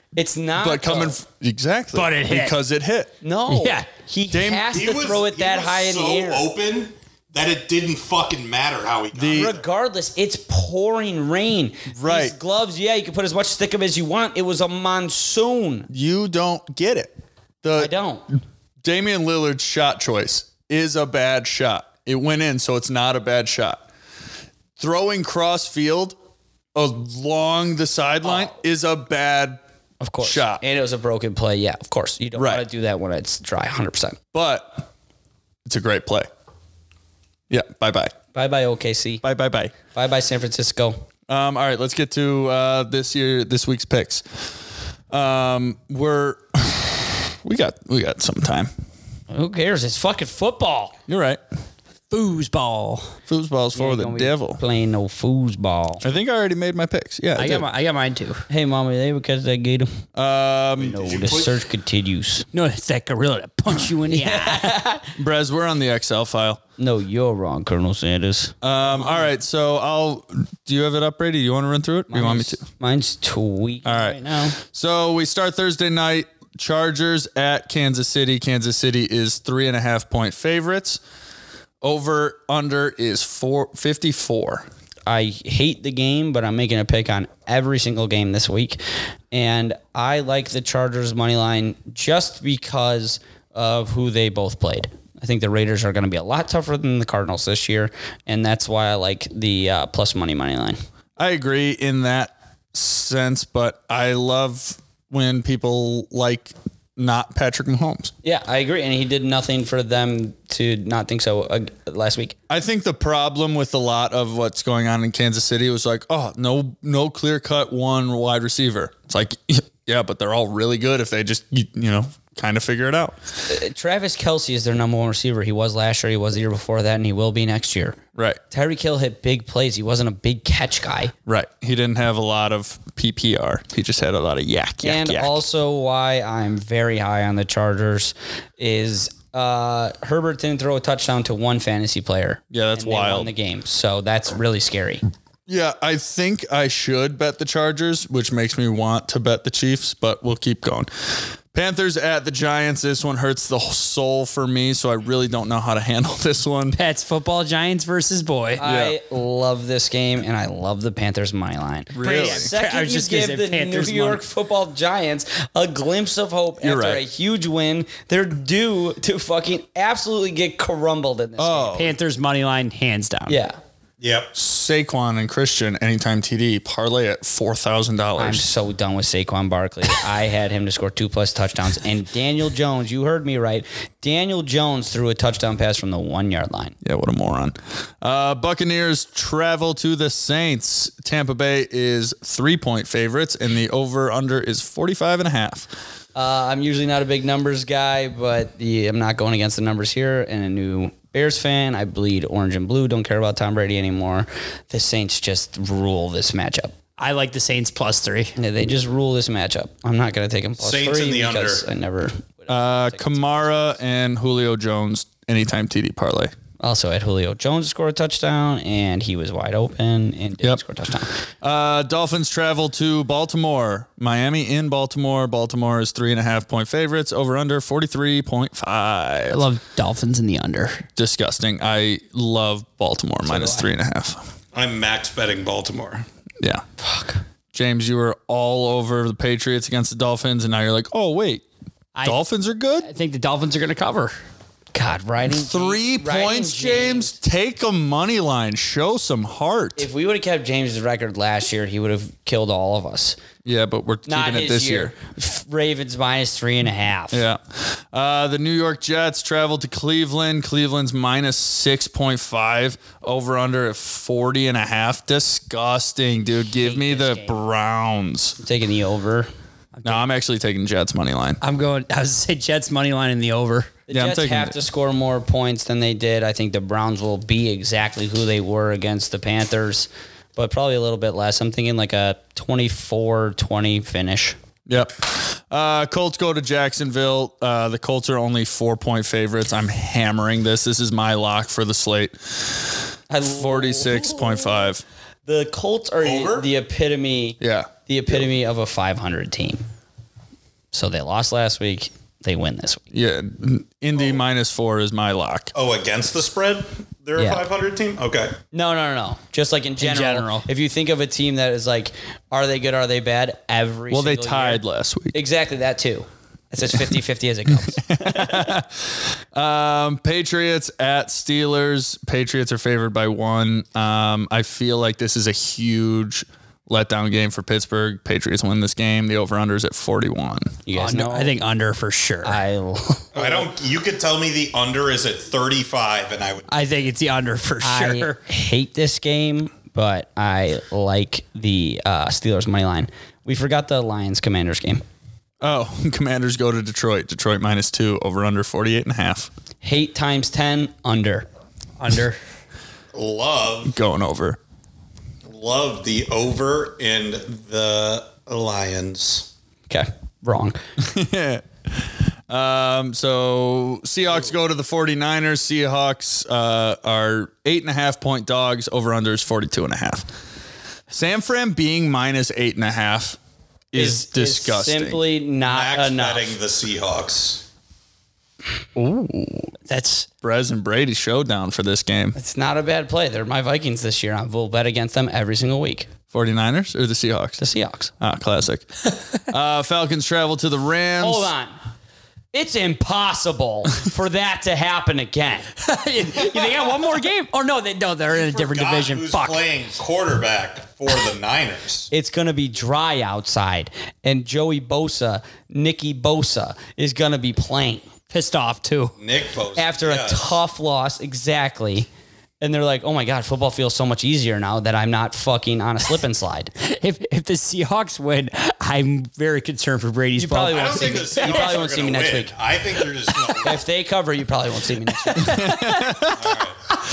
It's not. But coming f- exactly, But it hit. because it hit. No. Yeah. He Dame- has He to was- throw it he that was high in so the air. open that it didn't fucking matter how he got The- it. Regardless, it's pouring rain. Right. These gloves, yeah, you can put as much stick 'em as you want. It was a monsoon. You don't get it. The I don't. Damian Lillard's shot choice is a bad shot. It went in, so it's not a bad shot. Throwing cross field along the sideline is a bad Of course. Shot. And it was a broken play. Yeah, of course. You don't Right. want to do that when it's dry, 100%. but it's a great play. Yeah, bye bye. Bye bye, OKC. Bye bye bye. Bye bye, San Francisco. Um, all right, let's get to uh, this year, this week's picks. Um, we're we got we got some time. Who cares? It's fucking football. You're right. Foosball. Foosball's for the Gonna be devil. Playing no foosball. I think I already made my picks. Yeah, I, I did. got my, I got mine too. Hey, mommy, they would catch that gator. Um, No, the search continues. No, it's that gorilla that punched you in the eye. Brez, we're on the Excel file. No, you're wrong, Colonel Sanders. Um, all right, so I'll. Do you have it up, Brady? Do you want to run through it? Do you want me to? Mine's tweaked All right. right. now. So we start Thursday night. Chargers at Kansas City. Kansas City is three and a half point favorites. Over under is four fifty four. I hate the game, but I'm making a pick on every single game this week. And I like the Chargers money line just because of who they both played. I think the Raiders are going to be a lot tougher than the Cardinals this year, and that's why I like the uh, plus money money line. I agree in that sense, but I love when people like not Patrick Mahomes. Yeah, I agree, and he did nothing for them to not think so uh, last week. I think the problem with a lot of what's going on in Kansas City was like, oh, no, no clear cut one wide receiver. It's like, yeah, but they're all really good if they just, you, you know, kind of figure it out. Travis Kelsey is their number one receiver. He was last year, he was the year before that, and he will be next year. Right. Tyreek Hill hit big plays. He wasn't a big catch guy. Right. He didn't have a lot of PPR. He just had a lot of yak, yak, and yak. also why I'm very high on the Chargers is uh, Herbert didn't throw a touchdown to one fantasy player. Yeah, that's and they won wild. the game, so that's really scary. yeah, I think I should bet the Chargers, which makes me want to bet the Chiefs, but we'll keep going. Panthers at the Giants. This one hurts the soul for me, so I really don't know how to handle this one. That's football giants versus boy. I love this game, and I love the Panthers money line. Really? I The second was you just gonna give say the Panthers New York money. Football Giants a glimpse of hope You're after right. a huge win, they're due to fucking absolutely get crumbled in this. game. Panthers money line hands down. yeah. Yep. Saquon and Christian anytime TD parlay at four thousand I'm dollars. so done with Saquon Barkley. I had him to score two plus touchdowns. And Daniel Jones, you heard me right. Daniel Jones threw a touchdown pass from the one yard line. Yeah, what a moron. Uh, Buccaneers travel to the Saints. Tampa Bay is three point favorites, and the over under is 45 and a half. Uh, I'm usually not a big numbers guy, but the, I'm not going against the numbers here. And a new Bears fan, I bleed orange and blue. Don't care about Tom Brady anymore. The Saints just rule this matchup. I like the Saints plus three. Yeah, They just rule this matchup. I'm not going to take them plus Saints three in the under. because I never. Uh, Kamara and Julio Jones anytime TD parlay. Also, had Julio Jones score a touchdown, and he was wide open and didn't Yep. score a touchdown. Uh, Dolphins travel to Baltimore. Miami in Baltimore. Baltimore is three and a half point favorites. Over under 43.5. I love dolphins in the under. Disgusting. I love Baltimore minus three and a half. I'm max betting Baltimore. Yeah. Fuck. James, you were all over the Patriots against the Dolphins, and now you're like, oh wait, Dolphins are good. I think the Dolphins are going to cover. God, riding Three riding points, James. Take a money line. Show some heart. If we would have kept James's record last year, he would have killed all of us. yeah, but we're Not keeping it his this year. year. Ravens minus three and a half. Yeah. Uh, the New York Jets traveled to Cleveland. Cleveland's minus 6.5 over under at 40 and a half. Disgusting, dude. Give me the Browns. Taking the over. No, I'm actually taking Jets money line. I'm going. I was gonna say Jets money line in the over. The Yeah, I'm Jets taking have it. to score more points than they did. I think the Browns will be exactly who they were against the Panthers, but probably a little bit less. I'm thinking like a 24-20 finish. Yep. Uh, Colts go to Jacksonville. Uh, the Colts are only four point favorites. I'm hammering this. This is my lock for the slate. I 46.5. The Colts are the epitome Yeah. the epitome of a 500 team. So they lost last week. They win this week. Yeah. Oh. Indy minus four is my lock. Oh, against the spread, they're Yeah. a 500 team. Okay, No, no, no, no. Just like in general, general. If you think of a team that is like, are they good? Are they bad? Every Well, they single tied year. last week. Exactly that too. It's as 50-50 as it comes. Um, Patriots at Steelers. Patriots are favored by one. Um, I feel like this is a huge letdown game for Pittsburgh. Patriots win this game. The over under is at 41. You guys Under- know. Uh, I think under for sure. I, I I don't. You could tell me the under is at 35, and I would. think it's the under for sure. I hate this game, but I like the uh, Steelers money line. We forgot the Lions Commanders game. Oh, commanders go to Detroit. Detroit minus two, over under 48 and a half. Hate times ten under. under. love Going over. love the over and the Lions. Okay, wrong. Um, so Seahawks go to the 49ers. Seahawks uh, are eight and a half point dogs. Over under is 42 and a half. San Fran being minus eight and a half is, disgusting. simply not Max enough. betting the Seahawks. That's Brez and Brady showdown for this game. It's not a bad play. They're my Vikings this year. I will bet against them every single week. 49ers or the The Seahawks? Seahawks. Ah, classic. uh, Falcons travel to the Rams. Hold on. It's impossible for that to happen again. they got one more game. Or no, they no, they're in a different God, division. who's Fuck. playing quarterback for the Niners? It's going to be dry outside, and Joey Bosa, Nicky Bosa, is going to be playing. Pissed off too. Nick Bosa after yes. a tough loss, exactly. And they're like, "Oh my god, football feels so much easier now that I'm not fucking on a slip and slide." If if the Seahawks win, I'm very concerned for Brady's. You probably I won't don't see think me. the Seahawks You probably won't see me next week. I think they're just gonna win. If they cover, you probably won't see me next week.